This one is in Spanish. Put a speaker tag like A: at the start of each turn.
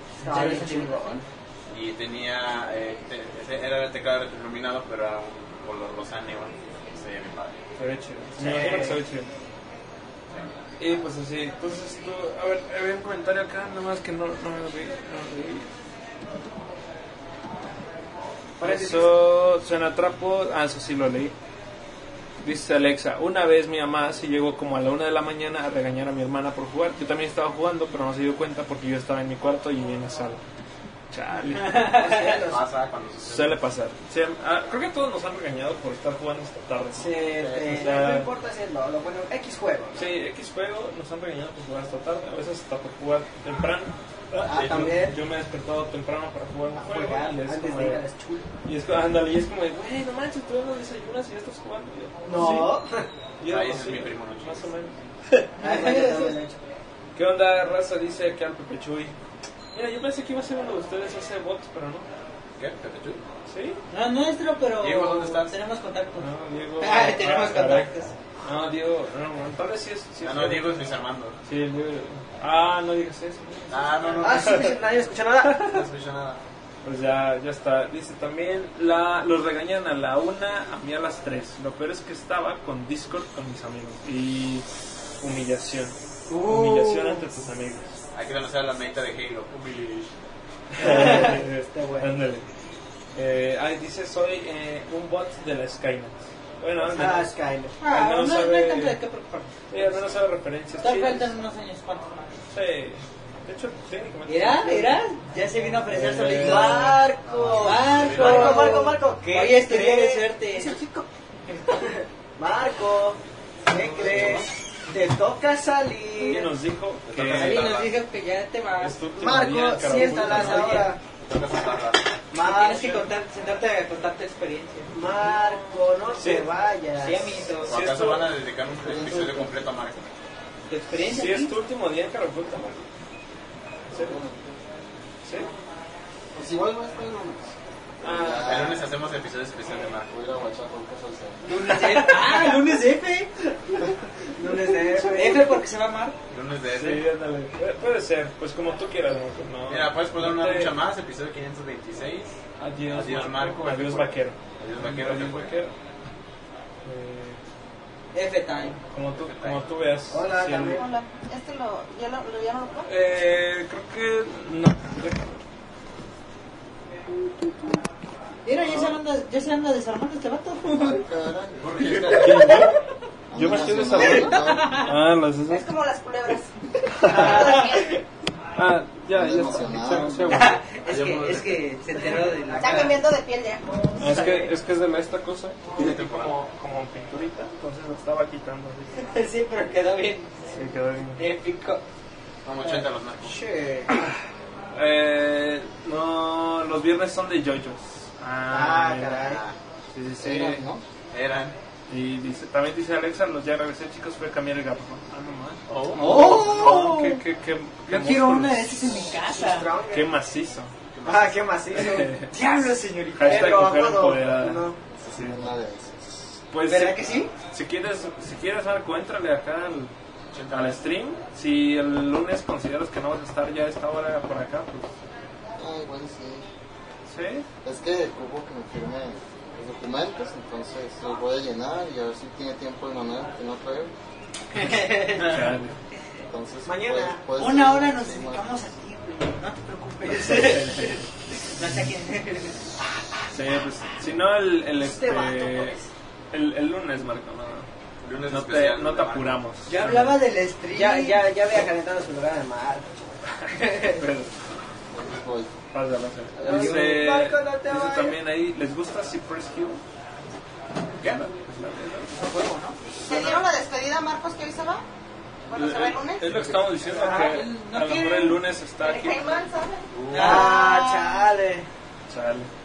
A: Está bien chingón.
B: Y tenía, eh, te- ese era el teclado retroiluminado, pero era un color rosa neón. Se veía bien padre.
C: Se ve chido. Me imagino que se ve chido. Y pues así, entonces tú, a ver, había un comentario acá, nada más que no, no me lo vi, no me lo vi. Eso suena trapo, ah, eso sí lo leí. Dice Alexa, una vez mi mamá se llegó como a la una de la mañana a regañar a mi hermana por jugar. Yo también estaba jugando, pero no se dio cuenta porque yo estaba en mi cuarto y ella en la sala. Chale.
B: Pasa cuando
C: Suele pasar. Sí, ah, creo que todos nos han regañado por estar jugando esta tarde.
A: Se te-
C: O sea-
A: Este, no importa si es lo, lo bueno, X juego.
C: Sí, X juego nos han regañado por jugar hasta tarde, a veces hasta por jugar temprano.
A: Ah,
C: yo-
A: también.
C: Yo, me he despertado temprano para jugar un
A: A
C: juego.
A: jugar
C: y es
A: antes
C: como
A: de
C: de-
A: ir a este- las chulas.
C: y es, ándale, y es como de, güey, no manches, tú no desayunas y ya estás jugando. Y yo,
A: No.
C: sí. Y yo,
B: Ahí es
C: sí,
B: mi primo, ¿no?
C: Más o menos.
A: Ay, bueno, no lo he hecho.
C: ¿Qué onda, raza? Dice acá el Pepe Chuy. Mira, yo pensé que iba a ser uno de ustedes hace bots, pero no.
B: ¿Qué? ¿Pepe Chuy?
C: ¿Sí?
D: No, nuestro, pero.
B: Diego, ¿dónde estás?
D: Tenemos contacto.
C: No, Diego.
D: Ah, tenemos
C: caray.
D: contactos.
C: No, Diego, no, tal vez sí es. Sí es
B: Ah, no, Diego es Luis Armando.
C: Sí, el Diego. Ah, no digas eso.
B: Ah, no, no.
A: Ah, sí, nadie escucha nada.
B: No escucho nada.
C: Pues ya, ya está. Dice también, la, los regañan a la una, a mí a las tres. Lo peor es que estaba con Discord con mis amigos. Y humillación. Humillación ante tus amigos.
B: Hay que conocer a la meta de Halo. Humiliation.
C: Está
A: bueno.
C: Ándale. Eh, ay, dice, soy eh, un bot de la Skynet. Bueno,
A: Ah,
C: ándale.
A: Skyler.
D: Ah,
C: no
D: no, no
C: sabe-
D: hay tanto de qué preocuparnos.
C: Sí, al menos sabe referencias
D: Tal
C: chidas.
D: faltan unos años cuantos más.
C: Sí. De hecho, técnicamente...
D: Mirá, mirá, ya se vino a ofrecer sobre
C: Eh,
D: Marco. Marco,
A: Marco, Marco, Marco. ¿Qué
D: Hoy es tu día de
A: crees?
D: suerte.
A: Es el chico. Marco, ¿qué crees? Te toca
C: ¿Quién
A: salir.
C: nos dijo que...
D: Alguien
B: Marco.
D: nos dijo que ya te vas.
C: es tu último día en
A: Marco,
C: Carapulco,
A: siéntalas
C: ¿no?
A: ahora.
B: Toca sacarla.
D: Marco. Tienes que
A: Marco,
D: Ah, contar, sentarte a contar tu experiencia.
A: Marco, no
C: Sí.
A: te vayas.
D: Sí, amiguito.
B: ¿O acaso van a dedicar un episodio completo a Marco?
D: Tu experiencia.
C: Si es
D: aquí.
C: tu último día en Carapulta, Marco. ¿Sí? ¿Sí?
A: Pues igual vas con unos.
B: El lunes hacemos episodio especial de Marco.
D: Lunes F. Ah, lunes F.
A: Lunes de
D: F porque se va a amar.
B: Lunes de ese.
C: Sí, ándale. Pu- Puede ser, pues como tú quieras, Marco. No.
B: Mira, puedes poner
C: No
B: una
C: te-
B: lucha más, episodio 526.
C: Adiós,
B: Adiós, Marco.
C: Adiós, vaquero.
B: Adiós, vaquero.
C: Adiós,
B: te fue.
C: vaquero. Eh,
D: F time.
C: como, tú, como tú veas.
A: Hola,
C: Sí,
A: también.
E: Hola, ¿este lo, ya, lo, lo- ya no lo puedo?
C: Eh, creo que no.
D: Mira, ya se anda, ya se anda desarmando este vato.
B: ¿Por qué estás-
C: Yo me estoy desarrollando. Ah, las
E: Es como las culebras.
C: Ah, ya, ya está. Se- se-
D: es, que, es que se enteró de la
E: Están
D: cara.
E: cambiando de piel ya.
C: Ah, es, que, es que es de la- esta cosa.
B: Tiene
C: Aquí
B: temporada.
C: como, como pinturita, entonces lo estaba quitando. así.
D: Sí, pero quedó bien
C: Sí, quedó bien.
D: épico.
B: Como 80 los Marcos.
C: Eh, no, los viernes son de JoJo's.
A: Ah, caray.
C: Sí, sí, sí.
B: Eran.
C: Y dice, también dice Alexa, los ya regresé chicos, fue a cambiar el garrafón. Ah, no más.
D: ¡Oh!
C: qué, qué, qué,
D: Yo
C: qué
D: quiero
C: monstruos.
D: una de esas en mi casa.
C: Qué macizo.
A: Ah, qué macizo.
D: Diablo, señorita.
C: Hashtag
A: Pero,
C: mujer
A: ¿cuándo?
C: empoderada.
A: No.
C: Sí. Pues,
D: ¿Verdad
C: si-
D: que sí?
C: Si quieres, si quieres Marco, entrale acá al,
B: 80
C: al stream. Si el lunes consideras que no vas a estar ya a esta hora por acá, pues...
F: Ah, igual sí.
C: ¿Sí?
F: Es que hubo que me firme los documentos, entonces los voy a llenar y a ver si tiene tiempo de mandar, que no creo.
C: Chale.
F: Entonces,
A: Mañana,
F: puede- puede
D: Una
F: ser
D: hora
F: la
D: nos
F: próxima.
D: dedicamos a ti, güey. No te preocupes. no sé quién.
C: Sí, pues, si no, el, el, este,
A: vato, pues.
C: el, el lunes, Marco, no,
B: Lunes
C: no te,
B: especial
C: no
B: de
C: te
B: Marco.
C: apuramos.
D: Yo hablaba del stream.
A: Ya, ya, ya había calentado su lugar de mar.
C: Pero,
F: Entonces, voy.
C: pasa, pasa. Dice,
A: Marco, no te
C: dice
A: vayas.
C: también ahí, ¿les gusta Cypress Hill? ¿Qué?
E: ¿Se dieron la despedida a Marcos que hoy se va? Bueno, se va el lunes.
C: Es lo que estamos diciendo, que
D: no
C: a lo mejor
D: quiere.
C: el lunes está
E: El
C: aquí.
E: Caimán, ¿sabes?
A: Ah, chale.
C: Chale.